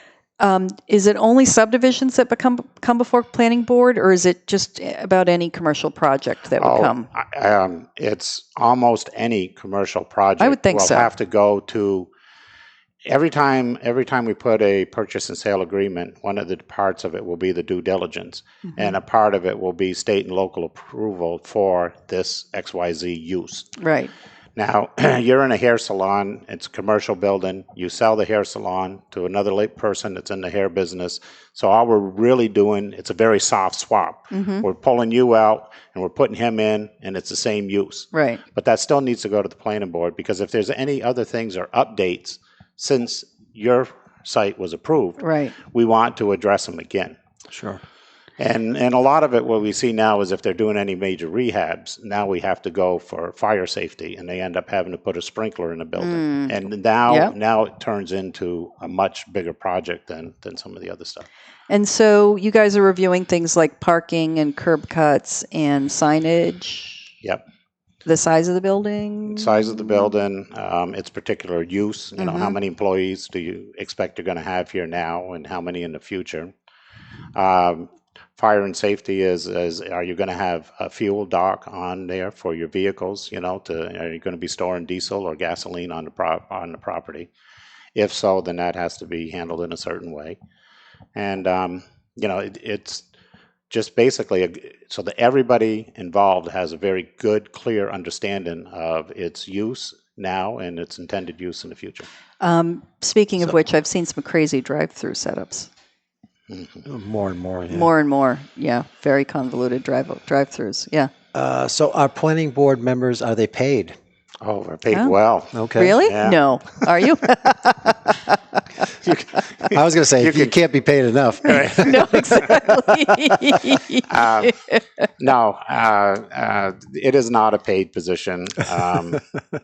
um, is it only subdivisions that become come before planning board, or is it just about any commercial project that would come? Oh, I- Um, it's almost any commercial project. I would think will so. have to go to every time. Every time we put a purchase and sale agreement, one of the parts of it will be the due diligence, Mm-hmm. and a part of it will be state and local approval for this X Y Z use. Right. Now, you're in a hair salon, it's a commercial building, you sell the hair salon to another late person that's in the hair business. So all we're really doing, it's a very soft swap. We're pulling you out and we're putting him in and it's the same use. Right. But that still needs to go to the planning board because if there's any other things or updates since your site was approved, Right. we want to address them again. Sure. And and a lot of it, what we see now is if they're doing any major rehabs, now we have to go for fire safety, and they end up having to put a sprinkler in the building. And now Yep. now it turns into a much bigger project than than some of the other stuff. And so you guys are reviewing things like parking and curb cuts and signage, Yep, the size of the building, size of the building, um, its particular use. You know, how Mhm. many employees do you expect you're going to have here now, and how many in the future? Um, fire and safety is is are you going to have a fuel dock on there for your vehicles you know to are you going to be storing diesel or gasoline on the prop on the property if so then that has to be handled in a certain way and um, you know it, it's just basically a g so that everybody involved has a very good clear understanding of its use now and its intended use in the future Um, speaking of So- which, I've seen some crazy drive-through setups. Mhm. More and more. Yeah. More and more, yeah, very convoluted drive drive-throughs. Yeah. Uh, so our planning board members are they paid? oh we're paid Oh. well Okay. Really? Yeah. No. Are you? I was going to say You you, could- can't be paid enough. no, exactly. Um, no, uh, uh, it is not a paid position. Um,